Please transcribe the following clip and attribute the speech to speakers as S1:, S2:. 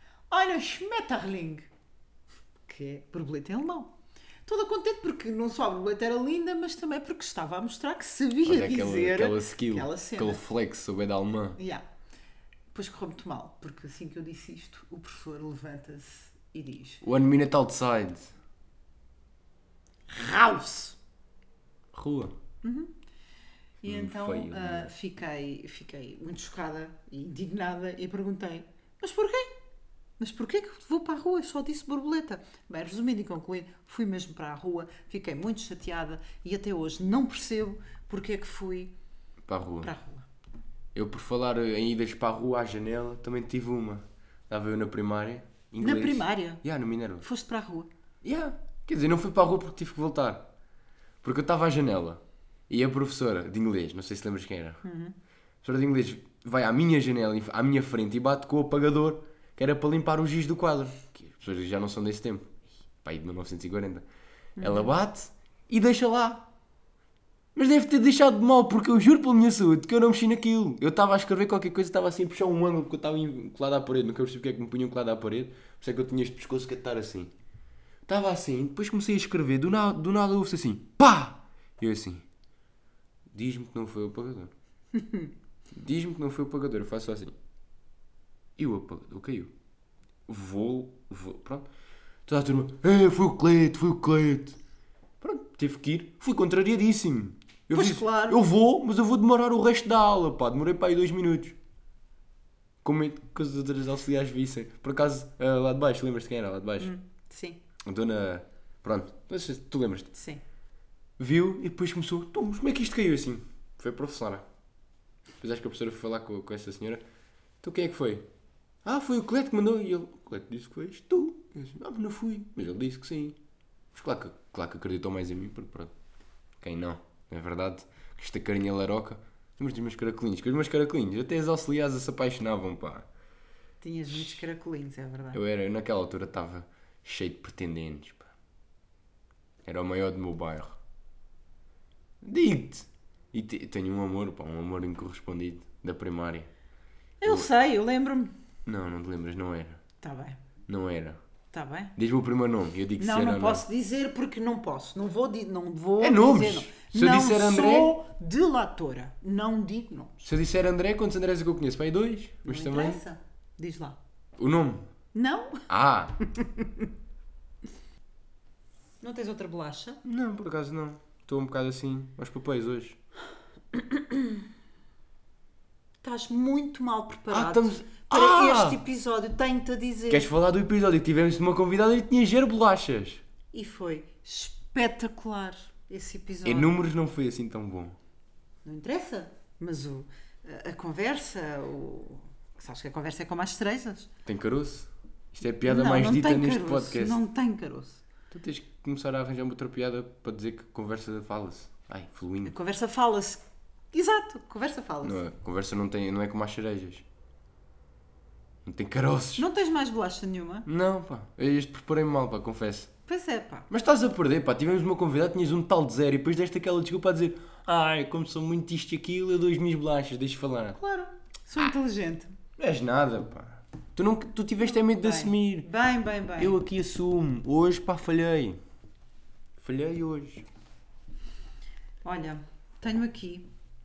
S1: olha, Schmetterling! que é borboleta em alemão. Toda contente porque não só a borboleta era linda, mas também porque estava a mostrar que sabia
S2: Olha
S1: dizer
S2: é aquela, aquela skill,
S1: aquela cena.
S2: aquele flex, soube da alemã.
S1: Yeah. Depois correu muito mal, porque assim que eu disse isto, o professor levanta-se e diz:
S2: One minute outside.
S1: House.
S2: Rua.
S1: E
S2: Hum,
S1: então
S2: feio,
S1: ah, fiquei, fiquei muito chocada e indignada e perguntei: Mas porquê? Mas porquê que vou para a rua? Só disse borboleta. Bem, resumindo e concluindo, fui mesmo para a rua, fiquei muito chateada e até hoje não percebo porque é que fui
S2: Para a rua.
S1: para a rua.
S2: Eu, por falar em idas para a rua à janela, também tive uma. Estava eu na primária. Inglês.
S1: Na primária,
S2: Yeah, no Minerva.
S1: foste para a rua.
S2: Yeah. Quer dizer, não fui para a rua porque tive que voltar. Porque eu estava à janela. E a professora de inglês, não sei se lembras quem era. A professora de inglês vai à minha janela, em- à minha frente e bate com o apagador que era para limpar o giz do quadro. Que as pessoas já não são desse tempo. Pai de 1940. Ela bate e deixa lá. Mas deve ter deixado de mal, porque eu juro pela minha saúde que eu não mexi naquilo. Eu estava a escrever qualquer coisa, estava assim a puxar um ângulo porque eu estava em- colado à parede. Nunca percebi porque é que me punham colado à parede. Por isso é que eu tinha este pescoço que estar assim. Estava assim, depois comecei a escrever, do nada, do nada ouve-se assim, pá! E eu assim, diz-me que não foi o apagador. diz-me que não foi o apagador, eu faço assim. E o apagador caiu. Vou, vou, pronto. Toda a turma, "Eh, foi o colete, foi o colete. Pronto, tive que ir, fui contrariadíssimo. Eu
S1: Pois claro.
S2: Eu vou, mas eu vou demorar o resto da aula, pá, demorei para aí dois minutos. Com medo que os outros auxiliares vissem. Por acaso, ah, lá de baixo, lembras-te quem era lá de baixo?
S1: Hum. Sim,
S2: A dona. Pronto, mas tu lembras-te?
S1: sim.
S2: Viu e depois começou. "Então, mas como é que isto caiu assim? Foi a professora. Depois acho que a professora foi falar com, com essa senhora. Então quem é que foi? Ah, foi o Colete que mandou. E ele, o Colete disse que foste tu. Eu disse, ah, mas não fui. Mas ele disse que sim. Mas claro que, claro que acreditou mais em mim, porque pronto. Quem não? Na verdade, com esta carinha laroca. Mas os meus caracolinhos, que os meus caracolinhos, até as auxiliares se apaixonavam, pá.
S1: Tinhas muitos caracolinhos, é verdade.
S2: Eu era, eu naquela altura estava cheio de pretendentes, pá. Era o maior do meu bairro. Digo-te! E te- tenho um amor, pá, um amor incorrespondido da primária.
S1: Eu sei, eu lembro-me.
S2: Não, não te lembras, não era.
S1: Está bem,
S2: Não era.
S1: está bem.
S2: Diz-me o primeiro nome, eu digo se
S1: Não,
S2: era
S1: não
S2: ou
S1: posso dizer porque não posso. Não vou, di- não vou
S2: É nomes.
S1: dizer não.
S2: Se eu
S1: não
S2: disser André-
S1: sou delatora. Não digo nomes.
S2: Se eu disser André, quantos Andrés é que eu conheço? Pai, dois? Mas
S1: Não
S2: também.
S1: interessa. Diz lá.
S2: O nome?
S1: Não?
S2: Ah!
S1: Não tens outra bolacha?
S2: não, por acaso não. Estou um bocado assim aos papéis hoje.
S1: Estás muito mal preparado
S2: Ah, estamos-
S1: para
S2: Ah!
S1: este episódio. Tenho-te a dizer.
S2: Queres falar do episódio que tivemos de uma convidada e tinha gero bolachas?
S1: E foi espetacular esse episódio.
S2: Em números não foi assim tão bom.
S1: Não interessa. Mas o, a, a conversa, o... sabes que a conversa é com mais estrelas.
S2: Tem caroço? Isto é a piada
S1: não,
S2: mais
S1: não
S2: dita
S1: tem
S2: neste
S1: caroço,
S2: podcast.
S1: Não tem caroço.
S2: Tu tens que começar a arranjar outra piada para dizer que conversa fala-se. Ai,
S1: A
S2: fluindo.
S1: conversa fala-se. Exato, a conversa fala-se.
S2: Não, a conversa não, tem, não é como as cerejas. Não tem caroços. Não,
S1: Não tens mais bolacha nenhuma?
S2: pá. Eu este preparei-me mal, pá, confesso.
S1: Pois é, pá.
S2: Mas estás a perder, pá. Tivemos uma convidada, tinhas um tal de zero e depois deste aquela desculpa a dizer Ai, como sou muito isto e aquilo, eu dou as minhas bolachas, deixa falar.
S1: Claro,
S2: Ah.
S1: sou inteligente.
S2: Não és nada, pá. Tu, não, tu tiveste é medo de
S1: Bem,
S2: assumir.
S1: Bem, bem, bem.
S2: Eu aqui assumo. Hoje, pá, falhei. Falhei hoje.
S1: Olha, tenho aqui